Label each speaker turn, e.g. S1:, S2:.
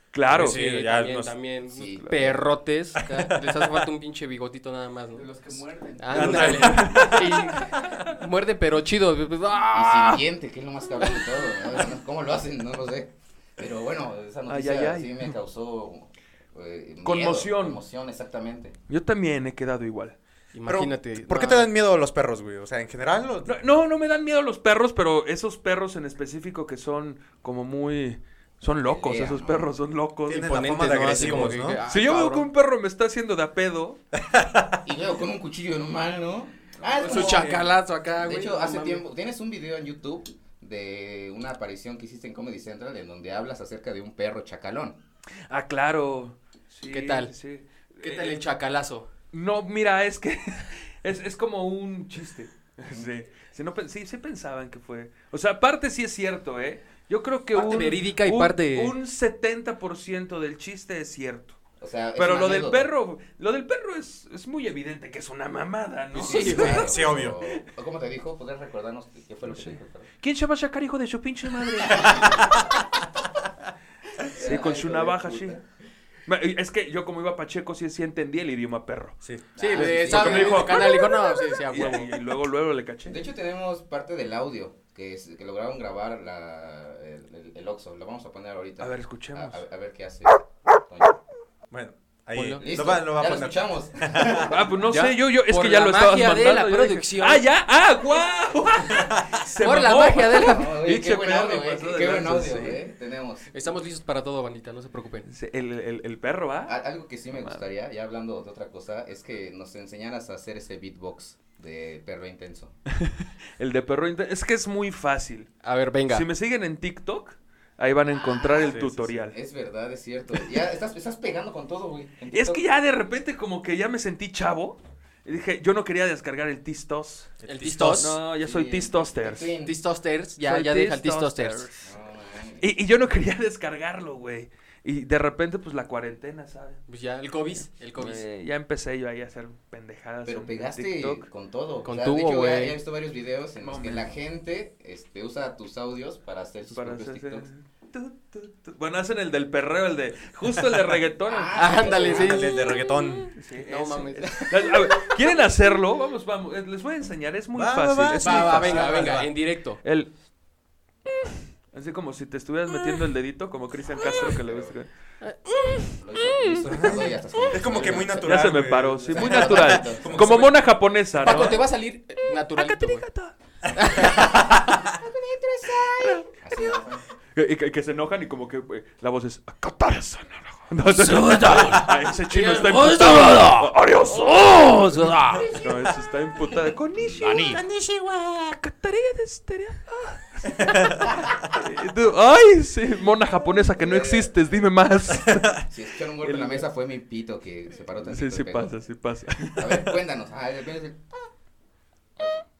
S1: Claro.
S2: Sí,
S3: Sí,
S2: ya
S3: también,
S2: nos-
S3: también.
S4: Sí.
S3: Unos Perrotes. acá. Les hace falta un pinche bigotito nada más, ¿no?
S5: Los que muerden.
S3: Ándale. Y muerde, pero chido.
S4: Y
S3: ¡Ah!
S4: sin diente, que es lo más cabrón de todo. ¿no? ¿Cómo lo hacen? No lo sé. Pero bueno, esa noticia
S1: ay, ay.
S4: sí me causó... eh, miedo,
S1: Conmoción.
S4: conmoción, exactamente.
S1: Yo también he quedado igual.
S2: Pero,
S3: Imagínate.
S2: ¿Por qué
S3: no.
S2: te dan miedo los perros, güey? O sea, en general. o-
S1: No, no, no me dan miedo los perros, pero esos perros en específico que son como muy... Son locos,
S4: Pelea,
S1: esos
S4: ¿no?
S1: perros son locos. Pues,
S2: Tienen-
S3: Imponentes,
S2: la fama de
S3: ¿no? Así como
S2: agresivos,
S3: que-
S2: ¿no?
S3: ah,
S1: Si yo veo que
S3: cabrón.
S1: un perro me está haciendo de a pedo,
S4: Y luego con un cuchillo en un mano, ¿no? Ah, es
S3: Su
S4: como-
S3: chacalazo acá,
S4: De
S3: Ah, güey.
S4: hecho,
S3: no
S4: hace
S3: mames.
S4: tiempo, tienes un video en YouTube de una aparición que hiciste en Comedy Central en donde hablas acerca de un perro chacalón.
S1: ah, claro. Sí,
S3: ¿Qué tal?
S1: sí. Eh,
S3: ¿Qué tal el chacalazo?
S1: No, mira, es que es, es como un chiste. Sí, sí, no, pen- sí, sí pensaban que fue. O sea, parte sí es cierto, ¿eh? Yo creo que
S3: Parte
S1: un,
S3: verídica y
S1: un-
S3: parte-
S1: un 70% del chiste es cierto.
S4: O sea, es
S1: Pero
S4: una
S1: lo del
S4: anécdota.
S1: perro, lo del perro es, es muy evidente que es una mamada, ¿no?
S2: Sí,
S4: claro.
S2: sí, obvio.
S4: O- ¿Cómo te dijo? ¿Podrías recordarnos qué qué fue lo que
S1: Sí.
S4: te dijo? el perro?
S1: ¿Quién se va a sacar hijo de su pinche madre? sí, con
S4: Ay,
S1: su
S4: hijo de
S1: navaja,
S4: puta.
S1: sí. Ma- Es que yo como iba a Pacheco sí, sí entendía el idioma perro.
S2: Sí.
S3: Sí,
S4: Ah,
S3: de
S4: sí,
S3: esa
S4: sí.
S3: me dijo canal. Dijo, no, sí, sí, a
S1: Y,
S3: Ah, huevo.
S1: y luego, luego le caché.
S4: De hecho, tenemos parte del audio que, es- que lograron grabar la, el, el, el Oxxo. Lo vamos a poner ahorita.
S1: A ver,
S4: A,
S3: Ah,
S1: escuchemos.
S4: a- a ver qué hace.
S2: Bueno, ahí.
S3: Ponlo.
S4: Listo,
S2: Lo va, lo va a
S4: ya lo
S2: poner.
S4: escuchamos.
S1: Ah, pues no
S3: Ya.
S1: sé, yo, yo, es
S3: Por
S1: que ya
S3: la
S1: lo estabas
S3: magia de
S1: mandando.
S3: la
S1: yo dije,
S3: producción.
S1: ah, ya, ah, guau. Se
S3: Por la
S1: mamó.
S3: magia de la.
S4: No, güey,
S1: Pinche
S4: qué buen
S1: perro,
S4: audio, güey.
S1: pasó
S4: Qué,
S1: de
S4: qué buen
S1: lanza,
S4: audio,
S1: sí.
S4: güey. Tenemos.
S3: Estamos listos para todo, bandita, no se preocupen.
S1: Sí, El, el, el perro,
S4: A-
S3: Ah.
S1: ¿va?
S4: Algo que sí me
S1: Madre.
S4: gustaría, ya hablando de otra cosa, es que nos enseñaras a hacer ese beatbox de perro intenso.
S1: El de perro. inte- Es que es muy fácil.
S3: A ver, venga. Ah,
S1: Si me siguen en TikTok, ahí van a encontrar el
S2: sí, sí,
S1: tutorial.
S4: Es verdad, es cierto. Ya estás, estás pegando con todo, güey. en
S1: Es
S4: TikTok.
S1: que ya de repente como que ya me sentí chavo. Y dije, yo no quería descargar el Tistos.
S3: El
S2: Tistos.
S3: Tistos.
S1: No, ya soy
S4: Sí,
S1: Tistosters.
S4: sí.
S3: Tistosters, ya,
S1: Soy
S3: ya deja el
S1: Tistosters.
S3: Tistosters.
S4: No, no, no.
S1: Y, y yo no quería descargarlo, güey. Y de repente, pues la cuarentena, ¿sabes?
S3: Pues ya, el COVID, el COVID.
S1: Eh, ya empecé yo ahí a hacer pendejadas.
S4: Pero
S1: en
S4: pegaste
S1: TikTok.
S4: con todo.
S3: Con
S4: o sea,
S3: tubo,
S4: de hecho, ya,
S3: güey.
S4: ya he visto varios videos en los que
S1: Mames.
S4: la gente este, usa tus audios para hacer sus
S1: Para
S4: propios
S1: hacer-
S4: TikToks.
S1: tu, tu, tu. Bueno, hacen el del perreo, el de. Justo el de reggaetón.
S3: Ah, ándale, sí.
S2: Ándale, el de reggaetón.
S1: Sí,
S3: No
S1: ese.
S3: mames.
S1: A ver, ¿Quieren hacerlo? Vamos, vamos. eh, Les voy a enseñar, es muy
S2: Va, va,
S1: fácil.
S2: va.
S1: es muy
S3: Va, va,
S1: fácil.
S3: venga,
S2: Va,
S3: venga,
S2: va.
S3: en directo.
S1: El. Así como si te estuvieras metiendo el dedito, como Cristian Castro que le gusta.
S4: Lo hizo- lo hizo todo y hasta se-
S2: Es como que muy natural.
S1: Ya se me
S2: güey.
S1: paró, sí,
S2: O sea,
S1: muy natural.
S2: Como que
S1: Como
S2: se ve-
S1: mona japonesa,
S3: Paco,
S1: ¿no?
S3: te va a salir eh, naturalito, güey.
S4: Así, ajá.
S1: Que, que- que se enojan y como que eh, la voz es "Akatara-san, no, no, no, no". Ah, ese chino está imputado. ¡Adiós! No, ese está imputado. Konnichiwa. Akatariga destereo. Y tú, Ay, sí, mona japonesa que no existes, dime más.
S4: Si escucharon un golpe en la mesa fue mi pito que se paró tantito.
S1: Sí, sí
S4: le pegó.
S1: pasa, sí pasa.
S4: A ver, cuéntanos. Ah, de repente se-